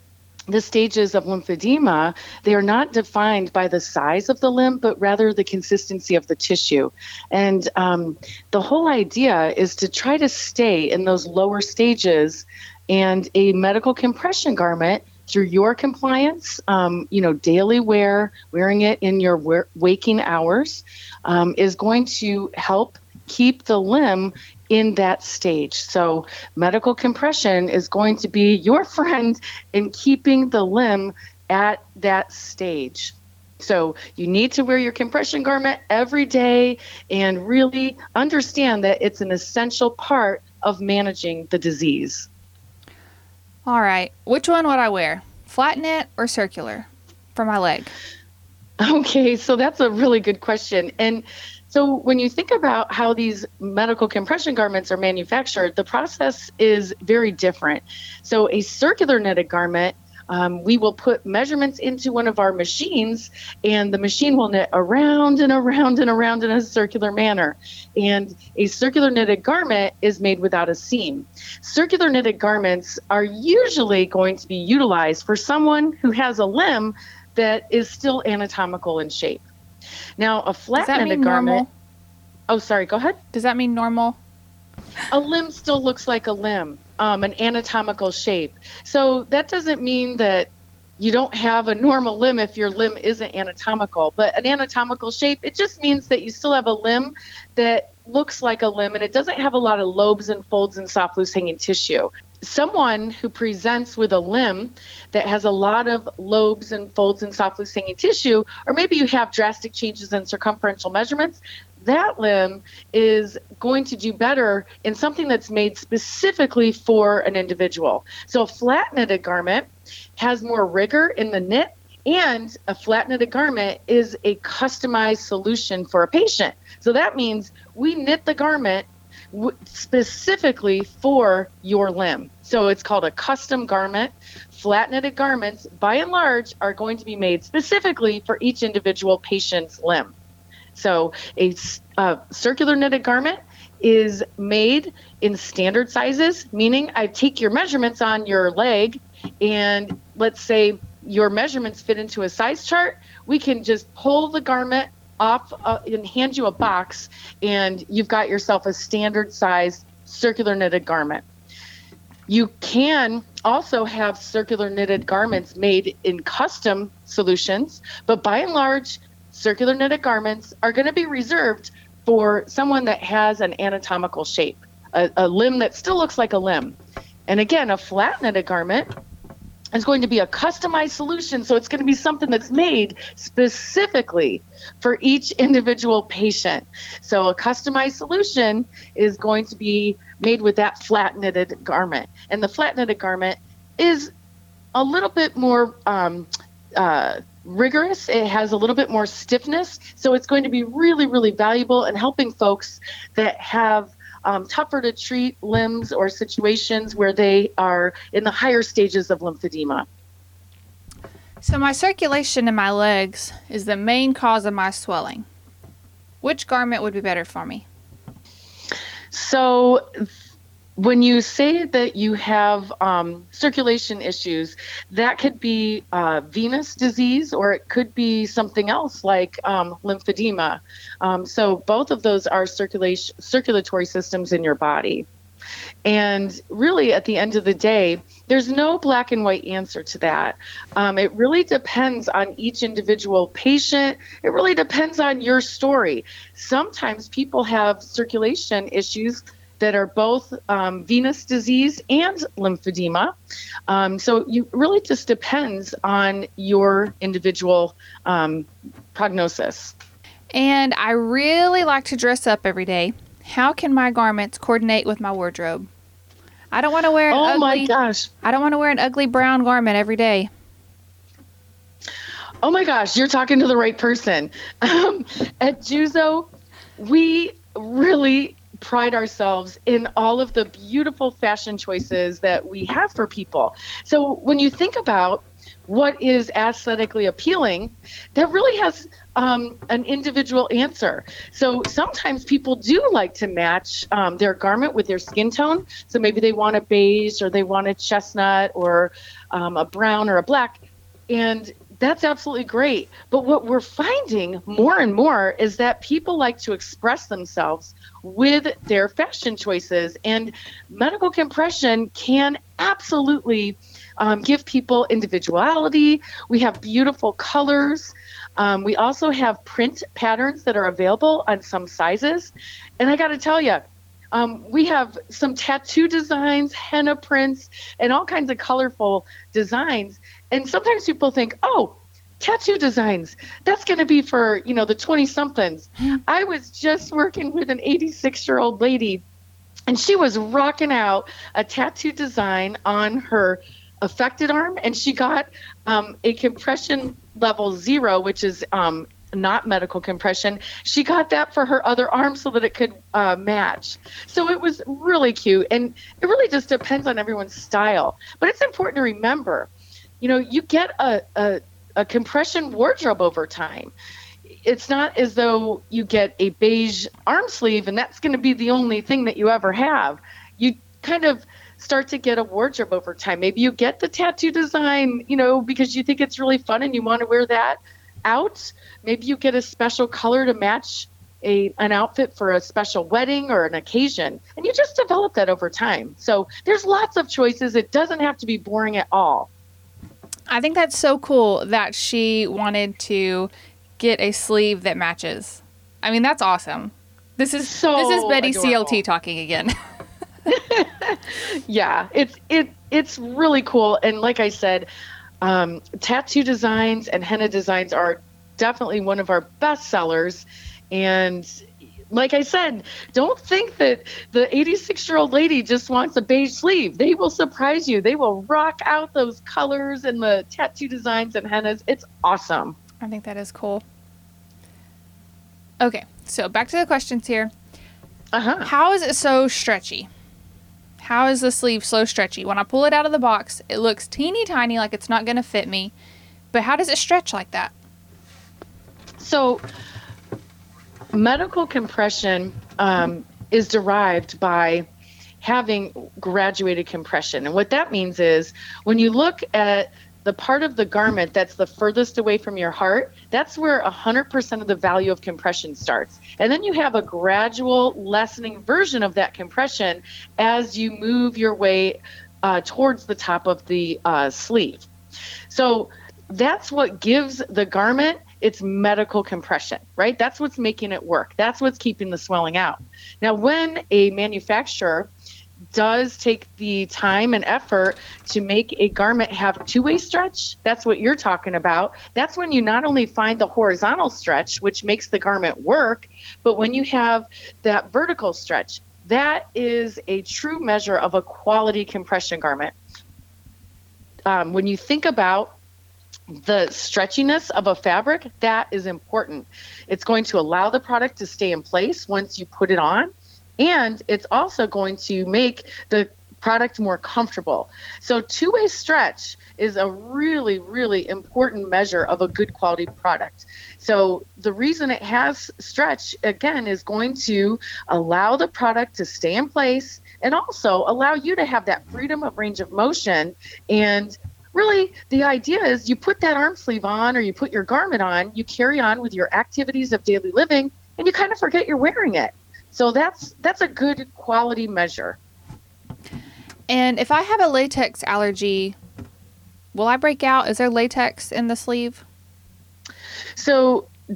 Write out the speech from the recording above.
the stages of lymphedema, they are not defined by the size of the limb, but rather the consistency of the tissue. And um, the whole idea is to try to stay in those lower stages. And a medical compression garment, through your compliance, um, you know, daily wear, wearing it in your waking hours, um, is going to help keep the limb in that stage. So, medical compression is going to be your friend in keeping the limb at that stage. So, you need to wear your compression garment every day and really understand that it's an essential part of managing the disease. All right. Which one would I wear? Flat knit or circular for my leg? Okay, so that's a really good question. And so, when you think about how these medical compression garments are manufactured, the process is very different. So, a circular knitted garment, um, we will put measurements into one of our machines, and the machine will knit around and around and around in a circular manner. And a circular knitted garment is made without a seam. Circular knitted garments are usually going to be utilized for someone who has a limb that is still anatomical in shape. Now, a flat knitted garment. Normal? Oh, sorry. Go ahead. Does that mean normal? A limb still looks like a limb, um, an anatomical shape. So that doesn't mean that you don't have a normal limb if your limb isn't anatomical. But an anatomical shape, it just means that you still have a limb that looks like a limb and it doesn't have a lot of lobes and folds and soft, loose hanging tissue someone who presents with a limb that has a lot of lobes and folds and soft loose hanging tissue, or maybe you have drastic changes in circumferential measurements, that limb is going to do better in something that's made specifically for an individual. So a flat knitted garment has more rigor in the knit and a flat knitted garment is a customized solution for a patient. So that means we knit the garment w- specifically for your limb. So it's called a custom garment. Flat knitted garments, by and large, are going to be made specifically for each individual patient's limb. So a uh, circular knitted garment is made in standard sizes, meaning I take your measurements on your leg, and let's say your measurements fit into a size chart. We can just pull the garment off uh, and hand you a box, and you've got yourself a standard size circular knitted garment. You can also have circular knitted garments made in custom solutions, but by and large, circular knitted garments are going to be reserved for someone that has an anatomical shape, a, a limb that still looks like a limb. And again, a flat knitted garment is going to be a customized solution. So it's going to be something that's made specifically for each individual patient. So a customized solution is going to be made with that flat knitted garment. And the flat knitted garment is a little bit more um, uh, rigorous. It has a little bit more stiffness. So it's going to be really, really valuable in helping folks that have um, tougher to treat limbs or situations where they are in the higher stages of lymphedema. So, my circulation in my legs is the main cause of my swelling. Which garment would be better for me? So, when you say that you have um, circulation issues, that could be uh, venous disease or it could be something else like um, lymphedema. Um, so both of those are circulation circulatory systems in your body. And really, at the end of the day, there's no black and white answer to that. Um, it really depends on each individual patient. It really depends on your story. Sometimes people have circulation issues that are both um, venous disease and lymphedema. Um, so you really just depends on your individual um, prognosis. And I really like to dress up every day. How can my garments coordinate with my wardrobe? I don't want to wear an oh ugly. my gosh! I don't want to wear an ugly brown garment every day. Oh my gosh, you're talking to the right person. Um, at Juzo, we really pride ourselves in all of the beautiful fashion choices that we have for people. So when you think about what is aesthetically appealing, that really has um, an individual answer. So sometimes people do like to match um, their garment with their skin tone. So maybe they want a beige or they want a chestnut or um, a brown or a black. And that's absolutely great. But what we're finding more and more is that people like to express themselves with their fashion choices. And medical compression can absolutely um, give people individuality. We have beautiful colors. Um, we also have print patterns that are available on some sizes. And I got to tell you, um, we have some tattoo designs, henna prints, and all kinds of colorful designs. And sometimes people think, oh, tattoo designs, that's going to be for, you know, the 20 somethings. I was just working with an 86 year old lady, and she was rocking out a tattoo design on her affected arm, and she got um, a compression level zero, which is um, not medical compression. She got that for her other arm so that it could uh, match. So it was really cute. And it really just depends on everyone's style. But it's important to remember, you know, you get a, a, a compression wardrobe over time. It's not as though you get a beige arm sleeve and that's going to be the only thing that you ever have. You kind of start to get a wardrobe over time. Maybe you get the tattoo design, you know, because you think it's really fun and you want to wear that out. Maybe you get a special color to match a an outfit for a special wedding or an occasion and you just develop that over time. So there's lots of choices. It doesn't have to be boring at all. I think that's so cool that she wanted to get a sleeve that matches. I mean, that's awesome. This is so this is Betty adorable. CLT talking again. yeah, it's it it's really cool and like I said, um, tattoo designs and henna designs are definitely one of our best sellers. And like I said, don't think that the 86 year old lady just wants a beige sleeve. They will surprise you. They will rock out those colors and the tattoo designs and hennas. It's awesome. I think that is cool. Okay, so back to the questions here. Uh-huh. How is it so stretchy? How is the sleeve so stretchy? When I pull it out of the box, it looks teeny tiny, like it's not going to fit me. But how does it stretch like that? So, medical compression um, is derived by having graduated compression. And what that means is when you look at the part of the garment that's the furthest away from your heart, that's where 100% of the value of compression starts. And then you have a gradual lessening version of that compression as you move your way uh, towards the top of the uh, sleeve. So that's what gives the garment its medical compression, right? That's what's making it work. That's what's keeping the swelling out. Now, when a manufacturer does take the time and effort to make a garment have two-way stretch that's what you're talking about that's when you not only find the horizontal stretch which makes the garment work but when you have that vertical stretch that is a true measure of a quality compression garment um, when you think about the stretchiness of a fabric that is important it's going to allow the product to stay in place once you put it on and it's also going to make the product more comfortable. So, two way stretch is a really, really important measure of a good quality product. So, the reason it has stretch, again, is going to allow the product to stay in place and also allow you to have that freedom of range of motion. And really, the idea is you put that arm sleeve on or you put your garment on, you carry on with your activities of daily living, and you kind of forget you're wearing it. So that's that's a good quality measure. And if I have a latex allergy, will I break out? Is there latex in the sleeve? So